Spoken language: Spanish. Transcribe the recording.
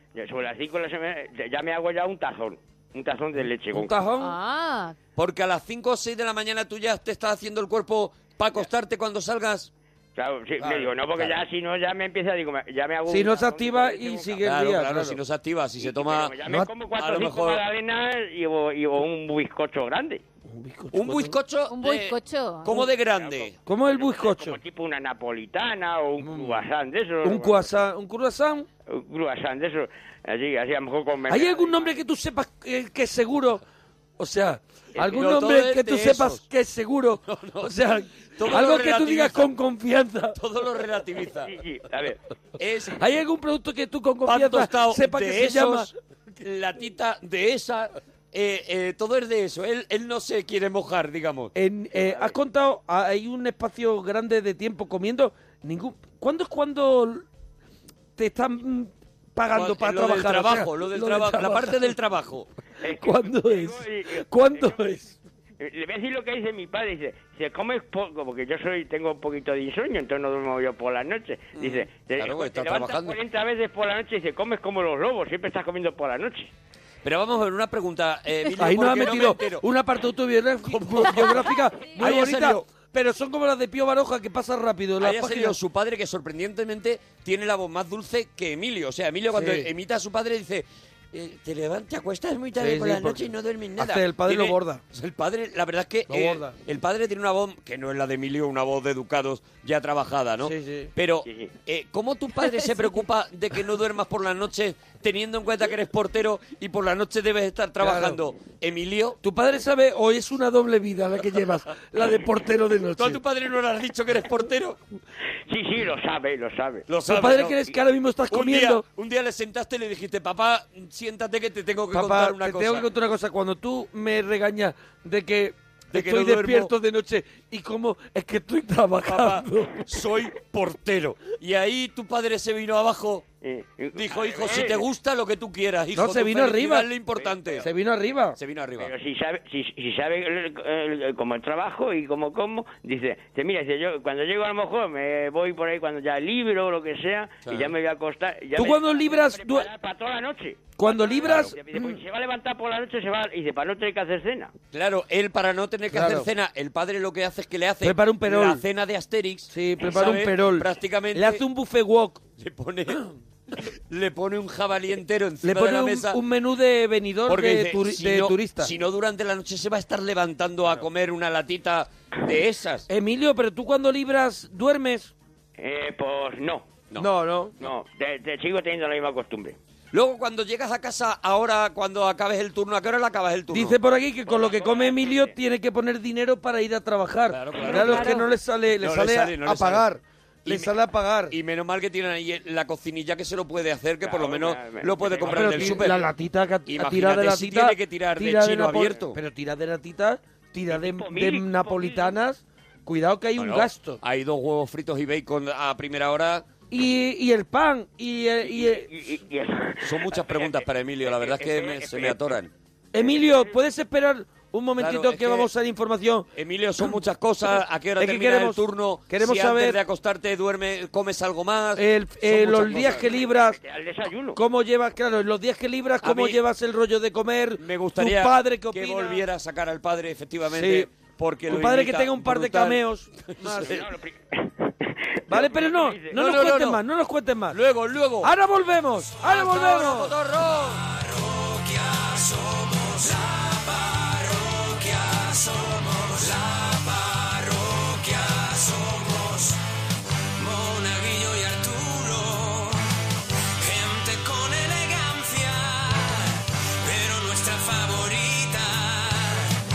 Ya Sobre las 5 ya me hago ya un tazón. Un tazón de leche. Un con- tajón. Ah, Porque a las 5 o 6 de la mañana tú ya te estás haciendo el cuerpo para acostarte cuando salgas? Claro, sí, Claro, me digo, no, porque claro. ya si no, ya me empieza, digo, me- ya me hago Si un- no se activa y sigue Claro, el día. claro, si no se activa, si se toma Pero ya No me ha- como a cuatro lo o cinco mejor- magdalenas y, o- y o un bizcocho grande. un bizcocho, Un de- boicocho. ¿cómo de grande? ¿Cómo es el pues, Como bizcocho? Mm. tipo una napolitana o un croissant de eso. ¿Un croissant? ¿Un croissant? Un croissant de eso. Así, así a lo mejor con ¿Hay algún nombre que tú sepas que, que es seguro? O sea, algún pero todo nombre es que tú de sepas esos. que es seguro. no. O sea, Todo lo algo que tú relativiza. digas con confianza. Todo lo relativiza. Sí, sí, a ver. Es ¿Hay algún producto que tú con pan confianza tostado sepas de que se llama? esos, latita de esa, eh, eh, todo es de eso. Él, él no se quiere mojar, digamos. En, eh, ¿Has contado? Hay un espacio grande de tiempo comiendo. Ningún. ¿Cuándo es cuando te están mm, pagando para trabajar? lo Del O sea, trabajo, lo del trabajo, la parte del trabajo. es que- ¿Cuándo es? y- y- ¿Cuándo yo- es? Eh, Le voy a decir lo que dice mi padre, dice, se come poco, porque yo soy tengo un poquito de insomnio, entonces no duermo yo por la noche. Dice, te, Mm. claro, porque te estás levantas trabajando. 40 veces por la noche y se comes como los lobos, siempre estás comiendo por la noche. Pero vamos a ver una pregunta. eh, Emilio, Ahí nos ha porque no me metido entero. una parte autobiográfica biográfica muy Ahí ha bonita, salido. pero son como las de Pío Baroja que pasan rápido. Las Ahí ha salido páginas. su padre, que sorprendentemente tiene la voz más dulce que Emilio. O sea, Emilio cuando Sí. imita a su padre dice... eh, Te levantas, te acuestas muy tarde Sí, por sí, la porque noche y no duermes nada. hace el padre lo Tiene- borda. o sea, El padre, la verdad es que Lo eh, borda. el padre tiene una voz que no es la de Emilio, una voz de educados ya trabajada, ¿no? Sí, sí. Pero Sí, sí. eh, ¿cómo tu padre se preocupa de que no duermas por las noches teniendo en cuenta que eres portero y por la noche debes estar trabajando? Emilio, Tu padre sabe o es una doble vida la que llevas, la de portero de noche. ¿tú a tu padre no le has dicho que eres portero? Sí, sí, lo sabe, lo sabe. Lo Tu sabes, padre ¿no? crees que ahora mismo estás Un comiendo. día, un día le sentaste y le dijiste, papá, siéntate que te tengo que Papá, contar una te cosa. tengo que contar una cosa. Cuando tú me regañas de que De que estoy no duermo. despierto de noche y como es que estoy Papá, trabajando. soy portero. Y ahí tu padre se vino abajo. Eh, eh, Dijo, a hijo, ver, si te gusta lo que tú quieras, No, hijo. se tu vino felicidad arriba. Es lo importante. Se vino arriba. Se vino arriba. Pero si sabe, si, si sabe el- el- el- cómo trabajo y cómo como, dice, dice, mira, dice, yo cuando llego a lo mejor me voy por ahí cuando ya libro o lo que sea Claro. y ya me voy a acostar. ya Tú me- cuando libras, preparar Para toda la noche. Cuando libras, mm, Dice, pues, se va a levantar por la noche, se va, y dice, para no tener que hacer cena. Claro, él para no tener que Claro. hacer cena, el padre lo que hace es que le hace Prepara un perol. la cena de Asterix. sí, prepara un ¿sabe? perol. Prácticamente Le hace un buffet wok. le pone le pone un jabalí entero Le encima de pone la un, mesa. un menú de venidor Porque de, dice, turi- si de no- turista. Si no, durante la noche se va a estar levantando a comer una latita de esas. Emilio, pero tú cuando libras, ¿duermes? Eh, pues no, No. no. no. no, te, te sigo teniendo la misma costumbre. Luego, cuando llegas a casa, ahora, cuando acabes el turno, ¿a qué hora le acabas el turno? Dice por aquí que con lo que Bueno, come bueno, Emilio sí. tiene que poner dinero para ir a trabajar. Claro, Claro, claro. es que no le sale, le No le sale, sale, no a le sale. pagar. Y Le me- sale a pagar. Y menos mal que tienen ahí la cocinilla que se lo puede hacer, que por lo Claro, menos me- me- lo puede me- comprar Pero del ti- súper. La latita que ha- ha Imagínate tirado de la si tita, tiene que tirar de chino Napo- abierto. Pero tira de latita, tira de, Tipo de mil, tipo napolitanas. Cuidado que hay un Bueno, gasto. Hay dos huevos fritos y bacon a primera hora. Y, y el pan, y, eh, y, eh, Y- y- y- Son muchas preguntas para Emilio, la verdad es que me- se me atoran. Eh, Emilio, ¿puedes esperar un momentito Claro, es que, que- vamos a la información? Emilio, son muchas cosas. ¿A qué hora Es que termina queremos- el turno? queremos si saber- antes de acostarte duerme, comes algo más. El- Son eh, los muchas días cosas. que libras, Al desayuno. ¿cómo llevas? Claro, en los días que libras, A ¿cómo mí- llevas el rollo de comer? Me gustaría ¿Tu padre qué que opina? volviera a sacar al padre, efectivamente. Sí. Porque Tu lo padre que imita tenga un par de brutal. cameos. más. No, lo pri- Vale, pero no, dice- no No, nos no, no, cuentes no. más, no nos cuentes más. Luego, luego. Ahora volvemos, ahora Hasta ahora, volvemos. cotorro. Parroquia somos, la parroquia somos, la parroquia somos. Monaguillo y Arturo, gente con elegancia, pero nuestra favorita